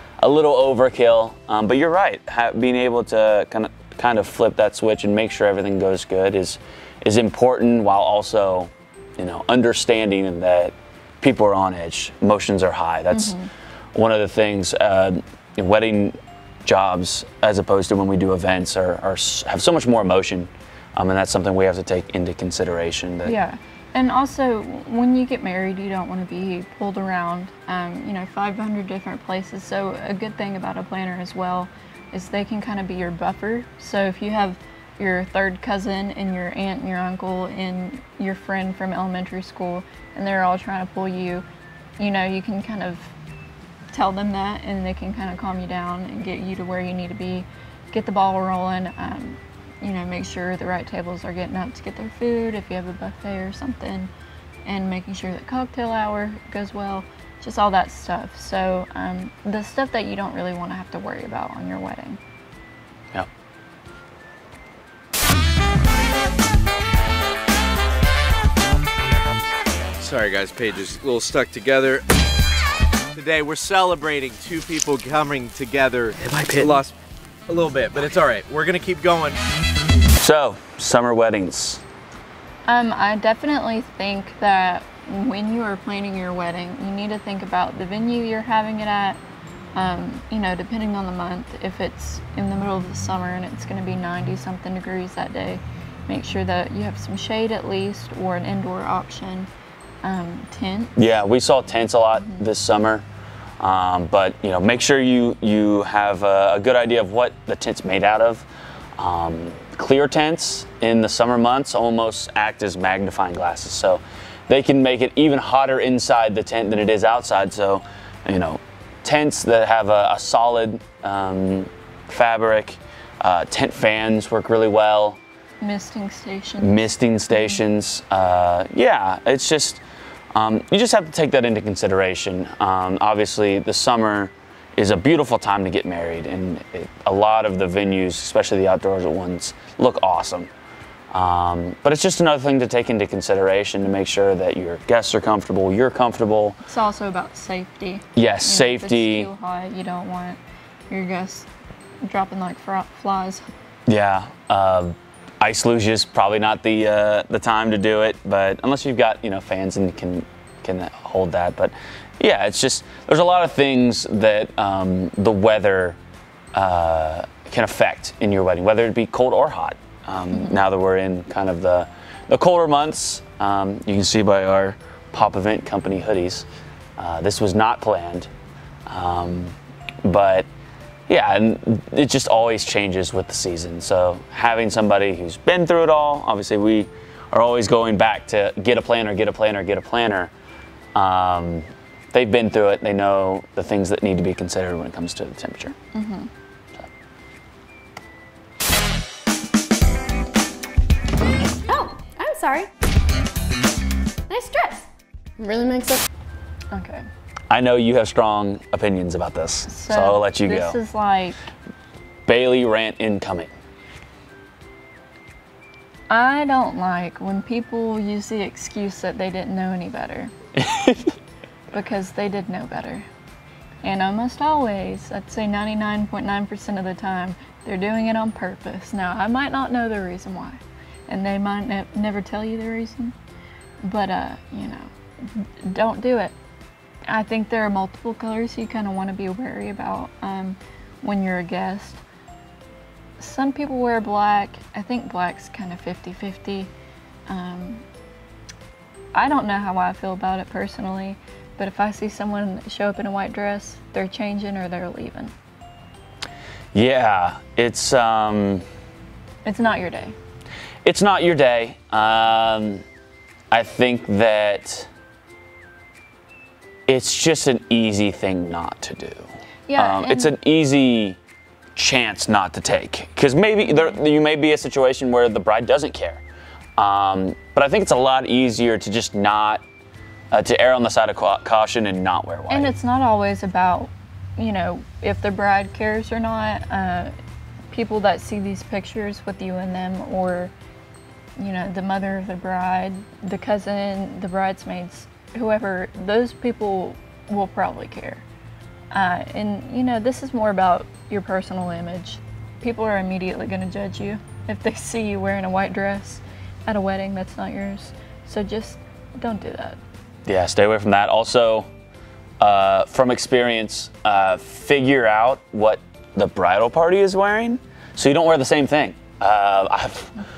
a little overkill, um, but you're right. Ha- being able to kind of kind of flip that switch and make sure everything goes good is is important while also you know understanding that people are on edge emotions are high that's one of the things uh, wedding jobs as opposed to when we do events are, are have so much more emotion um, and that's something we have to take into consideration that Yeah. And also, when you get married, you don't want to be pulled around, um, you know, 500 different places. So, a good thing about a planner as well is they can kind of be your buffer. So, if you have your third cousin and your aunt and your uncle and your friend from elementary school, and they're all trying to pull you, you know, you can kind of tell them that and they can kind of calm you down and get you to where you need to be, get the ball rolling. Um, you know, make sure the right tables are getting up to get their food if you have a buffet or something, and making sure that cocktail hour goes well, just all that stuff. So, um, the stuff that you don't really want to have to worry about on your wedding. yeah. Sorry, guys, Paige is a little stuck together. Today, we're celebrating two people coming together. Am I pitting? Lost a little bit, but it's all right. We're gonna keep going. so summer weddings Um, I definitely think that when you are planning your wedding, you need to think about the venue you're having it at. Um, you know, depending on the month, if it's in the middle of the summer and it's going to be 90 something degrees that day, make sure that you have some shade at least or an indoor option. Um, tent. Yeah, we saw tents a lot this summer, um, but you know, make sure you you have a, a good idea of what the tent's made out of. Um, clear tents in the summer months almost act as magnifying glasses, so they can make it even hotter inside the tent than it is outside. So, you know, tents that have a, a solid um, fabric, uh, tent fans work really well Misting station. misting stations. Uh, yeah, it's just um, you just have to take that into consideration. Um, obviously, the summer is a beautiful time to get married, and it, a lot of the venues, especially the outdoors ones, look awesome. Um, but it's just another thing to take into consideration to make sure that your guests are comfortable, you're comfortable. It's also about safety. Yes, You know, if safety. It's too hot, you don't want your guests dropping like flies. Yeah, uh, ice luge is probably not the uh, the time to do it, but unless you've got you know fans and can can hold that. But yeah, it's just there's a lot of things that um, the weather uh, can affect in your wedding, whether it be cold or hot. Um, Now that we're in kind of the the colder months, um, you can see by our Pop Event Company hoodies, uh, this was not planned, um, but yeah, and it just always changes with the season. So having somebody who's been through it all, obviously we are always going back to get a planner, get a planner, get a planner. Um, they've been through it. They know the things that need to be considered when it comes to the temperature. Mm-hmm. Oh, I'm sorry. Nice dress. Really makes it. Okay. I know you have strong opinions about this, so, I'll let you this go. This is like Bailey rant incoming. I don't like when people use the excuse that they didn't know any better. because they did know better. And almost always, I'd say 99.9% of the time, they're doing it on purpose. Now, I might not know the reason why, and they might ne- never tell you the reason, but, uh, you know, don't do it. I think there are multiple colors you kind of want to be wary about um, when you're a guest. Some people wear black. I think black's kind of 50 50. Um, I don't know how I feel about it personally, but if I see someone show up in a white dress, they're changing or they're leaving. Yeah, it's um, It's not your day. it's not your day. Um, I think that it's just an easy thing not to do. Yeah, um, it's an easy chance not to take because maybe there you may be a situation where the bride doesn't care. Um, but I think it's a lot easier to just not uh, to err on the side of caution and not wear white. And it's not always about, you know, if the bride cares or not. Uh, people that see these pictures with you in them, or, you know, the mother of the bride, the cousin, the bridesmaids, whoever, those people will probably care. Uh, and, you know, this is more about your personal image. People are immediately going to judge you if they see you wearing a white dress at a wedding that's not yours. So just don't do that. Yeah, stay away from that. Also, uh, from experience, uh, figure out what the bridal party is wearing, so you don't wear the same thing. Uh, I've